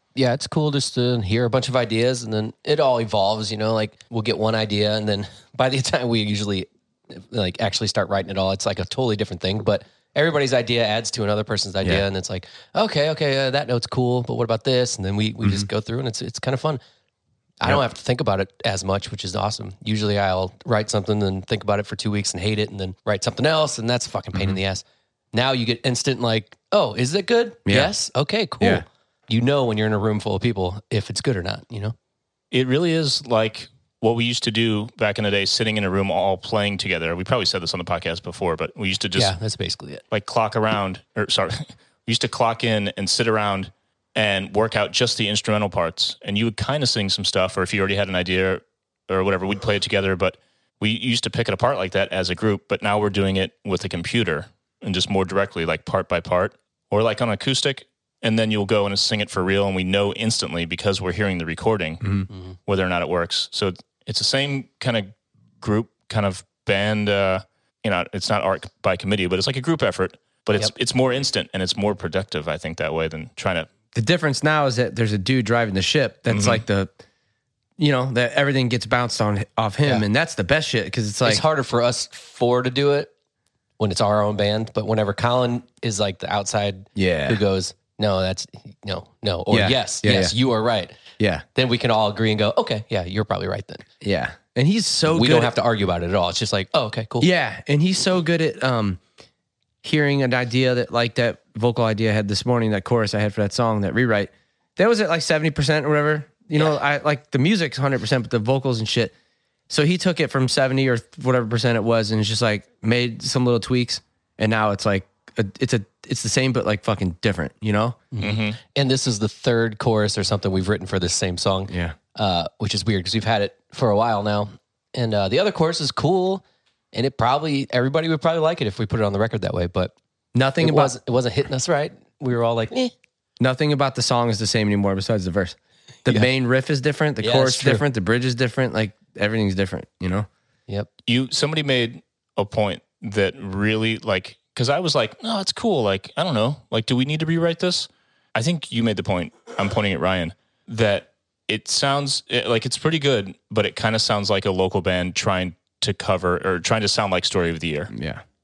yeah, it's cool just to hear a bunch of ideas, and then it all evolves. You know, like we'll get one idea, and then by the time we usually like actually start writing it all, it's like a totally different thing. But everybody's idea adds to another person's idea, and it's like, okay, okay, uh, that note's cool, but what about this? And then we we just go through, and it's it's kind of fun. I don't have to think about it as much, which is awesome. Usually I'll write something and think about it for two weeks and hate it and then write something else. And that's a fucking pain in the ass. Now you get instant like, oh, is it good? Yes. Okay, cool. Yeah. You know when you're in a room full of people if it's good or not, you know? It really is like what we used to do back in the day, sitting in a room all playing together. We probably said this on the podcast before, but we used to just yeah, that's basically it. like clock around or sorry we used to clock in and sit around and work out just the instrumental parts and you would kind of sing some stuff or if you already had an idea or whatever we'd play it together but we used to pick it apart like that as a group but now we're doing it with a computer and just more directly like part by part or like on acoustic and then you'll go and sing it for real and we know instantly because we're hearing the recording whether or not it works so it's the same kind of group kind of band uh you know, it's not art by committee, but it's like a group effort. But it's Yep. it's more instant and it's more productive, I think, that way than trying to. the difference now is that there's a dude driving the ship that's Mm-hmm. like the you know that everything gets bounced on off him and that's the best shit because it's like it's harder for us four to do it when it's our own band, but whenever Colin is like the outside Yeah. who goes, no, that's no, no, or Yeah. yes, Yeah, yes, yeah. you are right. yeah Then we can all agree and go, okay, yeah, you're probably right then. yeah and he's so we good don't at- have to argue about it at all. It's just like, oh, okay, cool. yeah and he's so good at um hearing an idea that like that vocal idea I had this morning that chorus I had for that song that rewrite that was at like 70% or whatever you know I like the music's 100% but the vocals and shit so he took it from 70 or whatever percent it was and just like made some little tweaks and now it's like a, it's a it's the same but like fucking different you know mm-hmm. And this is the third chorus or something we've written for this same song. Yeah. Uh, which is weird because we've had it for a while now. And uh, the other chorus is cool. And it probably, everybody would probably like it if we put it on the record that way. But Nothing it, about wasn't, it wasn't hitting us right. We were all like, eh. nothing about the song is the same anymore besides the verse. The main riff is different, the Yeah, chorus that's is true. different, the bridge is different, like everything's different, you know? Yep. you somebody made a point that really like because I was like, no, it's cool. Like I don't know, like do we need to rewrite this? I think you made the point. I'm pointing at Ryan that it sounds it, like it's pretty good, but it kind of sounds like a local band trying to cover or trying to sound like Story of the Year. Yeah.